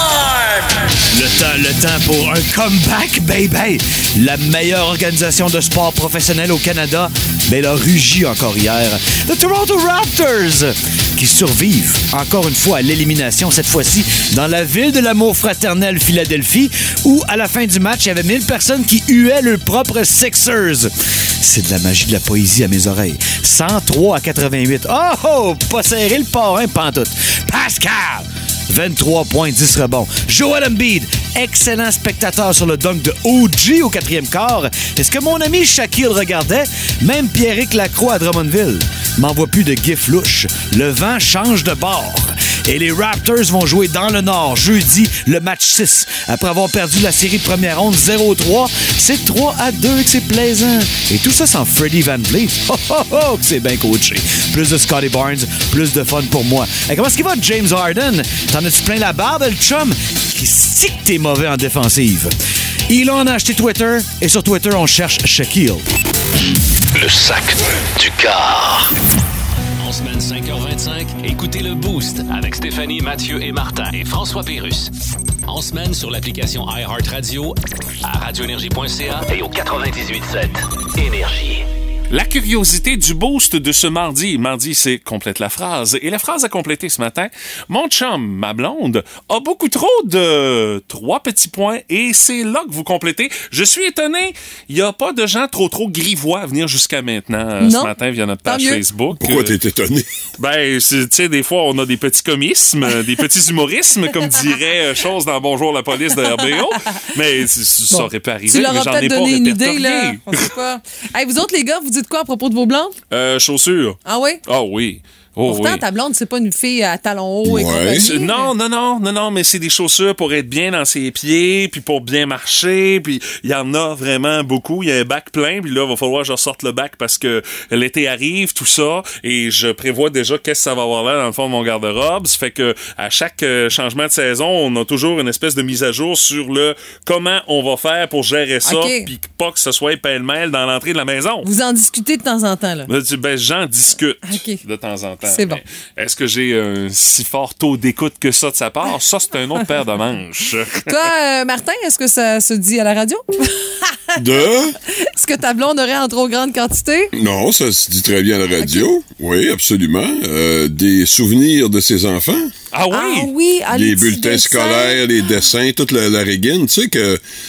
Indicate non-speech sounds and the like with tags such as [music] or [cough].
time! Le temps, le temps pour un comeback, baby! La meilleure organisation de sport professionnel au Canada, mais elle a rugi encore hier. The Toronto Raptors, qui survivent encore une fois à l'élimination, cette fois-ci dans la ville de l'amour fraternel Philadelphie, où à la fin du match, il y avait 1000 personnes qui huaient leurs propres Sixers. C'est de la magie de la poésie à mes oreilles. 103 à 88. Oh, oh! Pas serré le parrain, pantoute. Pascal! 23 points, 10 rebonds. Joel Embiid, excellent spectateur sur le dunk de OG au quatrième quart. Est-ce que mon ami Shaquille regardait? Même Pierrick Lacroix à Drummondville. M'envoie plus de gifs louches. Le vent change de bord. Et les Raptors vont jouer dans le Nord jeudi le match 6. Après avoir perdu la série de première ronde 0-3, c'est 3 à 2 que c'est plaisant. Et tout ça sans Freddie Van Vliet. [laughs] Oh, oh, oh, que c'est bien coaché. Plus de Scotty Barnes, plus de fun pour moi. Et comment est-ce qu'il va, James Harden? T'en as-tu plein la barbe, le chum? Qui stick t'es mauvais en défensive. Il en a acheté Twitter, et sur Twitter, on cherche Shaquille. Le sac du car. En semaine 5h25, écoutez le Boost avec Stéphanie, Mathieu et Martin et François Pérus. En semaine sur l'application iHeartRadio, à radioénergie.ca et au 98.7 Énergie. La curiosité du boost de ce mardi. Mardi, c'est complète la phrase. Et la phrase à compléter ce matin. Mon chum, ma blonde, a beaucoup trop de trois petits points et c'est là que vous complétez. Je suis étonné. Il n'y a pas de gens trop, trop grivois à venir jusqu'à maintenant euh, ce Non. matin via notre Tant page mieux. Facebook. Pourquoi Euh, t'es étonné? Ben, c'est- tu sais, des fois, on a des petits comismes, euh, des petits humorismes, [laughs] comme dirait euh, Chose dans Bonjour la police de RBO. Mais c- c- ça Bon. aurait pu Tu arriver, leur mais as j'en ai peut-être pas donné une idée, là. répertorié. On sait [laughs] pas. Hey, vous autres, les gars, vous dites quoi à propos de vos blondes? Euh, chaussures. Ah oui? Ah oui. Oh Pourtant, oui. ta blonde, c'est pas une fille à talons hauts et Ouais. C'est- compagnie. Non, non, non, non, non, mais c'est des chaussures pour être bien dans ses pieds, puis pour bien marcher, puis il y en a vraiment beaucoup. Il y a un bac plein, puis là, il va falloir que je ressorte le bac parce que l'été arrive, tout ça, et je prévois déjà qu'est-ce que ça va avoir là dans le fond de mon garde-robe. Ça fait que à chaque euh, changement de saison, on a toujours une espèce de mise à jour sur le comment on va faire pour gérer ça, Ok. puis pas que ce soit pêle-mêle dans l'entrée de la maison. Vous en discutez de temps en temps, [laughs] là. Ben, tu- ben, j'en discute [laughs] Ok. de temps en temps. C'est bon. Mais Est-ce que j'ai un si fort taux d'écoute que ça de sa part? Ça, c'est un autre paire de manches. Toi, euh, Martin, est-ce que ça se dit à la radio? [laughs] De? Est-ce que ta blonde aurait en trop grande quantité? Non, ça se dit très bien à la radio. Oui, absolument. Euh, des souvenirs de ses enfants. Ah oui? Ah oui, ah, les petits bulletins dessins. scolaires, les dessins, toute la, la régine. Tu sais que